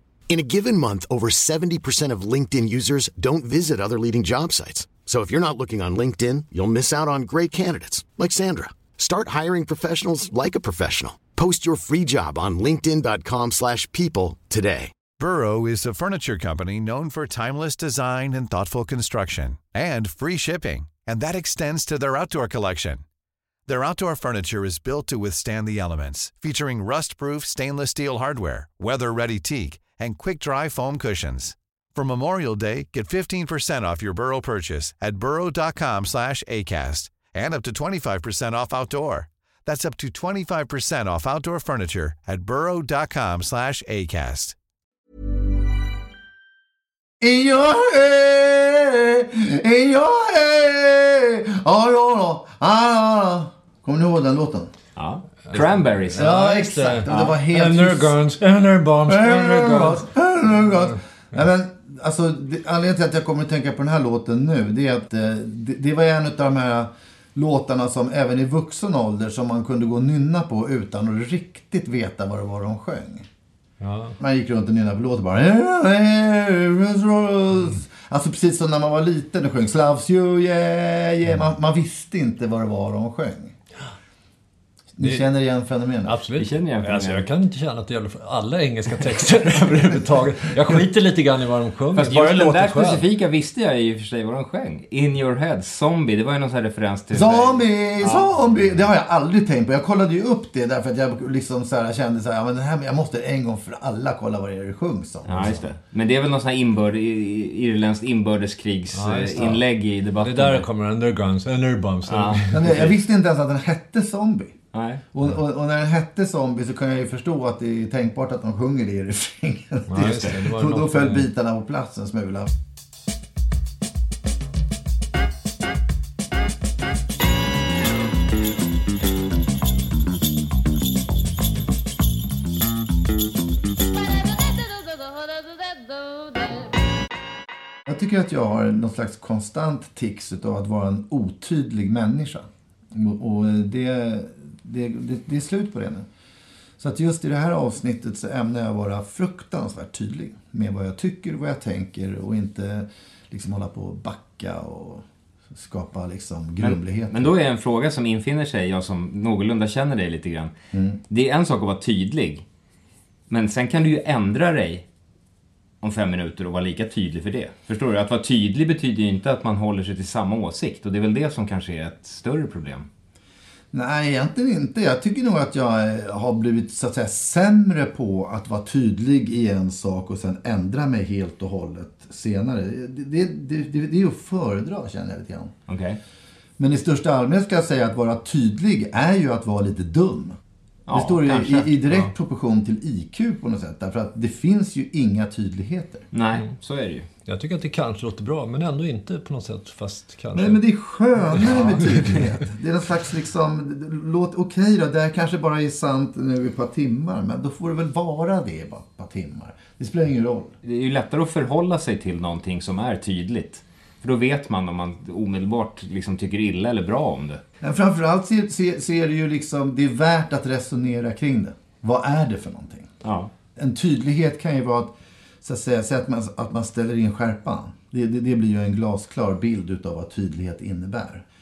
In a given month, over 70% of LinkedIn users don't visit other leading job sites. So if you're not looking on LinkedIn, you'll miss out on great candidates like Sandra. Start hiring professionals like a professional. Post your free job on linkedin.com/people today. Burrow is a furniture company known for timeless design and thoughtful construction and free shipping, and that extends to their outdoor collection. Their outdoor furniture is built to withstand the elements, featuring rust-proof stainless steel hardware, weather-ready teak, and quick-dry foam cushions. For Memorial Day, get 15% off your Burrow purchase at burrow.com slash ACAST and up to 25% off outdoor. That's up to 25% off outdoor furniture at burrow.com slash ACAST. In your head, in your head. Ja, ja, ja. ja. Kommer ni ihåg den låten? Ja. Cranberries. Ja, exakt. Och det var helt Energuns, enerbombs, energuns. Energuns. Nej, men, alltså, det, anledningen till att jag kommer att tänka på den här låten nu, det är att eh, det, det var en av de här låtarna som även i vuxen ålder som man kunde gå och nynna på utan att riktigt veta vad det var de sjöng. Ja. Man gick runt och nynnade på låten bara. Alltså precis som när man var liten och sjöng Loves you, yeah, yeah. Man, man visste inte vad det var de sjöng. Ni Det- känner igen fenomenet? Absolut. Vi känner igen alltså, fenomenet. Jag kan inte känna att det gäller för alla engelska texter överhuvudtaget. Jag skiter lite grann i vad de sjunger. Fast bara den där själv. specifika visste jag i och för sig vad de sjöng. In your head, Zombie. Det var ju någon sån här referens till... Zombie, zombie! Det har jag aldrig tänkt på. Jag kollade ju upp det därför att jag liksom så här, kände så här, ja, men det här, jag måste en gång för alla kolla vad det är det sjungs om. Ja, just det. Men det är väl någon sån här inbörd, irländskt Ja, just det. inbördeskriginlägg i Det debatten. är där det kommer Energuns, Enerbombs. Ja. Jag visste inte ens att den hette Zombie. Nej. Och, och, och när den hette Zombie så kan jag ju förstå att det är tänkbart att de sjunger det i refrängen. Då, något föll bitarna på plats en smula. Jag tycker att jag har någon slags konstant tics av att vara en otydlig människa. Och det, det, det, det är slut på det nu. Så att just i det här avsnittet så ämnar jag vara fruktansvärt tydlig med vad jag tycker, vad jag tänker och inte liksom hålla på och backa och skapa liksom grumligheter. Men då är en fråga som infinner sig, jag som någorlunda känner dig lite grann. Mm. Det är en sak att vara tydlig. Men sen kan du ju ändra dig om fem minuter och vara lika tydlig för det. Förstår du? Att vara tydlig betyder ju inte att man håller sig till samma åsikt. Och det är väl det som kanske är ett större problem. Nej, egentligen inte. Jag tycker nog att jag eh, har blivit så att säga sämre på att vara tydlig i en sak och sen ändra mig helt och hållet senare. Det, det, det, det, är att föredra, känner jag lite grann. Okej? Men i största allmänhet ska jag säga att vara tydlig är ju att vara lite dum. Ja, det står i, i direkt proportion till IQ på något sätt. Därför att det finns ju inga tydligheter. Nej, så är det ju. Jag tycker att det kanske låter bra, men ändå inte på något sätt. Fast kanske... Nej, men det är skönare med tydlighet. Det är någon slags liksom, låt, okej då, det här kanske bara är sant nu i ett par timmar. Men då får det väl vara det i bara ett par timmar. Det spelar ingen roll. Det är ju lättare att förhålla sig till någonting som är tydligt. För då vet man om man omedelbart liksom tycker illa eller bra om det. Men framförallt så, så är det ju liksom, det är värt att resonera kring det. Vad är det för någonting? Ja. En tydlighet kan ju vara att, så att säga, att, man, att man ställer in skärpan. Det, det, det blir ju en glasklar bild utav vad tydlighet innebär.